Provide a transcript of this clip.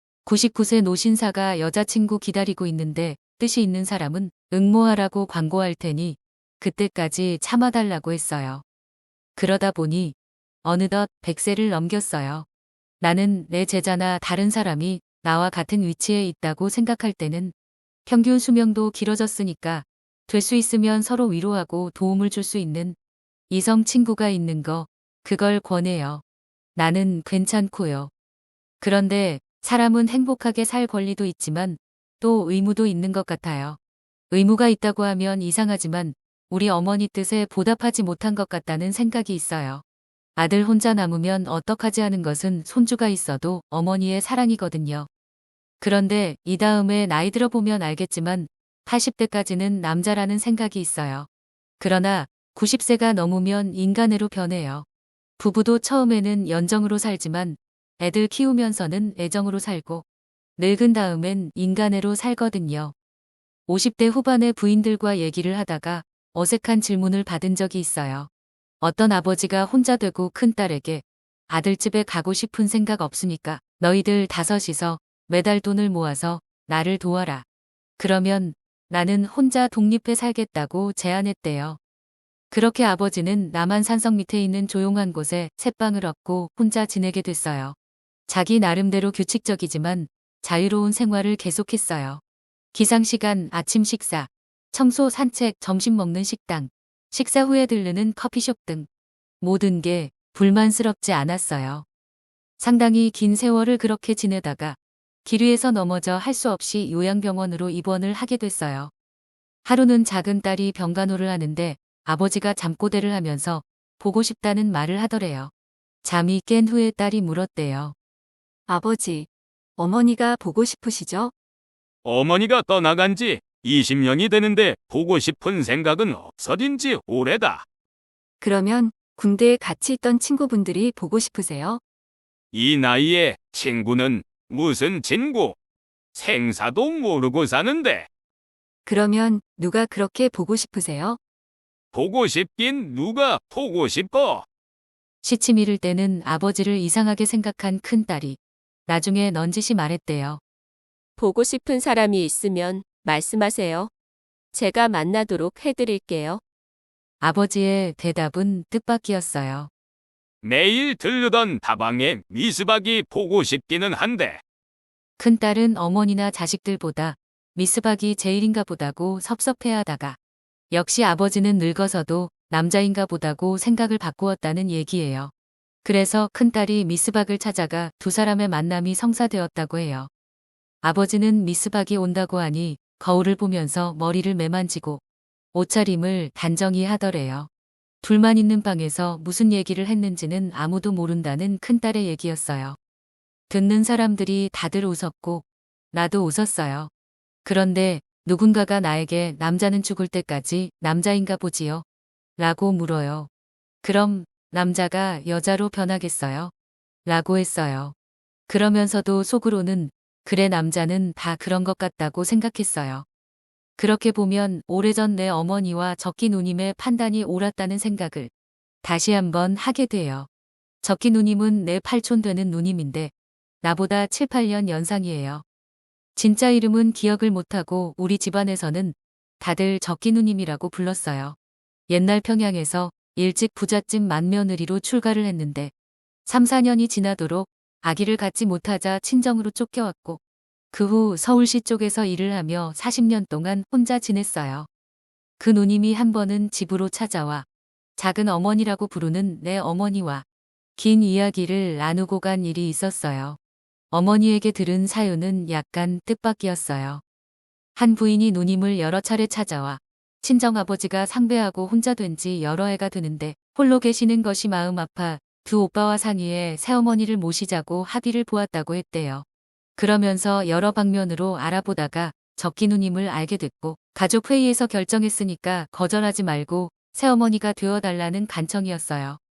99세 노신사가 여자친구 기다리고 있는데 뜻이 있는 사람은 응모하라고 광고할 테니 그때까지 참아달라고 했어요. 그러다 보니 어느덧 100세를 넘겼어요. 나는 내 제자나 다른 사람이 나와 같은 위치에 있다고 생각할 때는 평균 수명도 길어졌으니까 될 수 있으면 서로 위로하고 도움을 줄 수 있는 이성 친구가 있는 거 그걸 권해요. 나는 괜찮고요. 그런데 사람은 행복하게 살 권리도 있지만 또 의무도 있는 것 같아요. 의무가 있다고 하면 이상하지만 우리 어머니 뜻에 보답하지 못한 것 같다는 생각이 있어요. 아들 혼자 남으면 어떡하지 하는 것은 손주가 있어도 어머니의 사랑이거든요. 그런데 이 다음에 나이 들어보면 알겠지만 80대까지는 남자라는 생각이 있어요. 그러나 90세가 넘으면 인간으로 변해요. 부부도 처음에는 연정으로 살지만 애들 키우면서는 애정으로 살고 늙은 다음엔 인간애로 살거든요. 50대 후반의 부인들과 얘기를 하다가 어색한 질문을 받은 적이 있어요. 어떤 아버지가 혼자 되고 큰 딸에게 아들 집에 가고 싶은 생각 없으니까 너희들 다섯이서 매달 돈을 모아서 나를 도와라. 그러면 나는 혼자 독립해 살겠다고 제안했대요. 그렇게 아버지는 남한 산성 밑에 있는 조용한 곳에 새방을 얻고 혼자 지내게 됐어요. 자기 나름대로 규칙적이지만 자유로운 생활을 계속했어요. 기상시간 아침 식사, 청소, 산책, 점심 먹는 식당, 식사 후에 들르는 커피숍 등 모든 게 불만스럽지 않았어요. 상당히 긴 세월을 그렇게 지내다가 길 위에서 넘어져 할 수 없이 요양병원으로 입원을 하게 됐어요. 하루는 작은 딸이 병간호를 하는데 아버지가 잠꼬대를 하면서 보고 싶다는 말을 하더래요. 잠이 깬 후에 딸이 물었대요. 아버지, 어머니가 보고 싶으시죠? 어머니가 떠나간 지 20년이 되는데 보고 싶은 생각은 없어진 지 오래다. 그러면 군대에 같이 있던 친구분들이 보고 싶으세요? 이 나이에 친구는 무슨 친구? 생사도 모르고 사는데 그러면 누가 그렇게 보고 싶으세요? 보고 싶긴 누가 보고 싶어? 시치 미를 때는 아버지를 이상하게 생각한 큰딸이 나중에 넌지시 말했대요. 보고 싶은 사람이 있으면 말씀하세요. 제가 만나도록 해드릴게요. 아버지의 대답은 뜻밖이었어요. 매일 들르던 다방에 미스박이 보고 싶기는 한데 큰딸은 어머니나 자식들보다 미스박이 제일인가 보다고 섭섭해하다가 역시 아버지는 늙어서도 남자인가 보다고 생각을 바꾸었다는 얘기예요. 그래서 큰딸이 미스박을 찾아가 두 사람의 만남이 성사되었다고 해요. 아버지는 미스박이 온다고 하니 거울을 보면서 머리를 매만지고 옷차림을 단정히 하더래요. 둘만 있는 방에서 무슨 얘기를 했는지는 아무도 모른다는 큰딸의 얘기였어요. 듣는 사람들이 다들 웃었고 나도 웃었어요. 그런데 누군가가 나에게 남자는 죽을 때까지 남자인가 보지요? 라고 물어요. 그럼 남자가 여자로 변하겠어요? 라고 했어요. 그러면서도 속으로는 그래 남자는 다 그런 것 같다고 생각했어요. 그렇게 보면 오래전 내 어머니와 적기 누님의 판단이 옳았다는 생각을 다시 한번 하게 돼요. 적기 누님은 내 팔촌 되는 누님인데 나보다 7, 8년 연상이에요. 진짜 이름은 기억을 못하고 우리 집안에서는 다들 적기 누님이라고 불렀어요. 옛날 평양에서 일찍 부잣집 맏며느리로 출가를 했는데 3, 4년이 지나도록 아기를 갖지 못하자 친정으로 쫓겨왔고 그 후 서울시 쪽에서 일을 하며 40년 동안 혼자 지냈어요. 그 누님이 한 번은 집으로 찾아와 작은 어머니라고 부르는 내 어머니와 긴 이야기를 나누고 간 일이 있었어요. 어머니에게 들은 사유는 약간 뜻밖이었어요. 한 부인이 누님을 여러 차례 찾아와 친정아버지가 상배하고 혼자 된 지 여러 해가 되는데 홀로 계시는 것이 마음 아파 두 오빠와 상의해 새어머니를 모시자고 합의를 보았다고 했대요. 그러면서 여러 방면으로 알아보다가 적기 누님을 알게 됐고 가족 회의에서 결정했으니까 거절하지 말고 새어머니가 되어달라는 간청이었어요.